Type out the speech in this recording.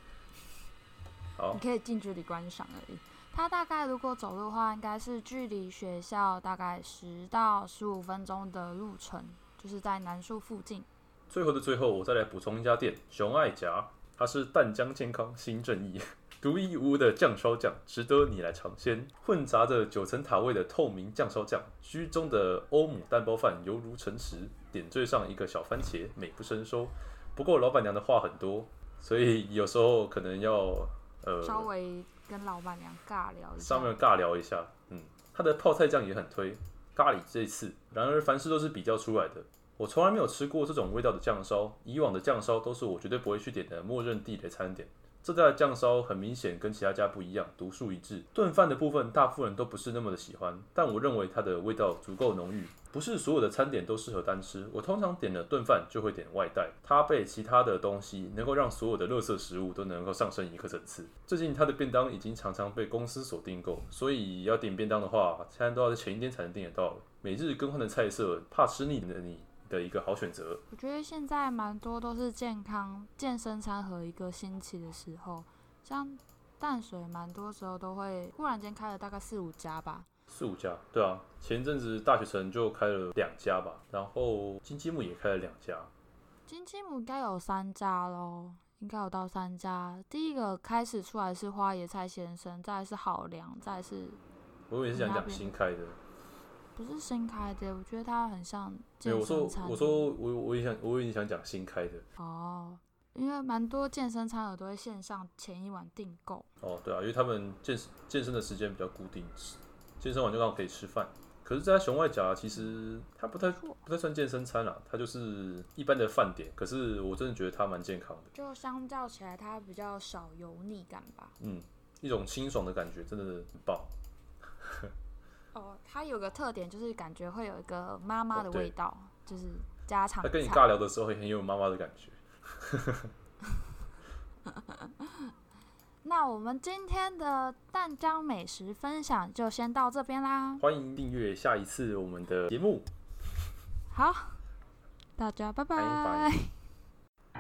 好，你可以近距离观赏而已。它大概如果走路的话，应该是距离学校大概十到十五分钟的路程，就是在南树附近。最后的最后，我再来补充一家店——熊爱夹，它是淡江健康新正义，独一无二的酱烧酱，值得你来尝鲜。混杂着九层塔味的透明酱烧酱，居中的欧姆蛋包饭犹如诚实，点缀上一个小番茄，美不胜收。不过老板娘的话很多，所以有时候可能要呃稍微。跟老板娘尬聊一下，上面尬聊一下，嗯，他的泡菜酱也很推，咖喱这一次。然而凡事都是比较出来的，我从来没有吃过这种味道的酱烧，以往的酱烧都是我绝对不会去点的默认地雷餐点。这家的酱烧很明显跟其他家不一样，独树一帜。炖饭的部分，大部分人都不是那么的喜欢，但我认为它的味道足够浓郁。不是所有的餐点都适合单吃，我通常点了炖饭就会点外带，它配其他的东西，能够让所有的垃圾食物都能够上升一个层次。最近它的便当已经常常被公司所订购，所以要点便当的话，现在都要在前一天才能订得到。每日更换的菜色，怕吃腻的你。的一个好选择。我觉得现在蛮多都是健康健身餐和一个兴起的时候，像淡水蛮多时候都会忽然间开了大概四五家吧。四五家，对啊，前阵子大学城就开了两家吧，然后金鸡母也开了两家。金鸡母应该有三家喽，应该有到三家。第一个开始出来是花椰菜先生，再来是好良，再来是。我以为是想讲新开的。不是新开的，我觉得它很像健身餐。我说，我说，我我也想，我也想讲新开的。哦，因为蛮多健身餐的都会线上前一晚订购。哦，对啊，因为他们健健身的时间比较固定，健身完就刚好可以吃饭。可是，在熊外甲其实它不太不太算健身餐啦，它就是一般的饭点。可是我真的觉得它蛮健康的，就相较起来，它比较少油腻感吧。嗯，一种清爽的感觉，真的很棒。哦，它有个特点，就是感觉会有一个妈妈的味道，哦、就是家常。他跟你尬聊的时候，会很有妈妈的感觉。那我们今天的淡江美食分享就先到这边啦。欢迎订阅下一次我们的节目。好，大家拜拜。拜拜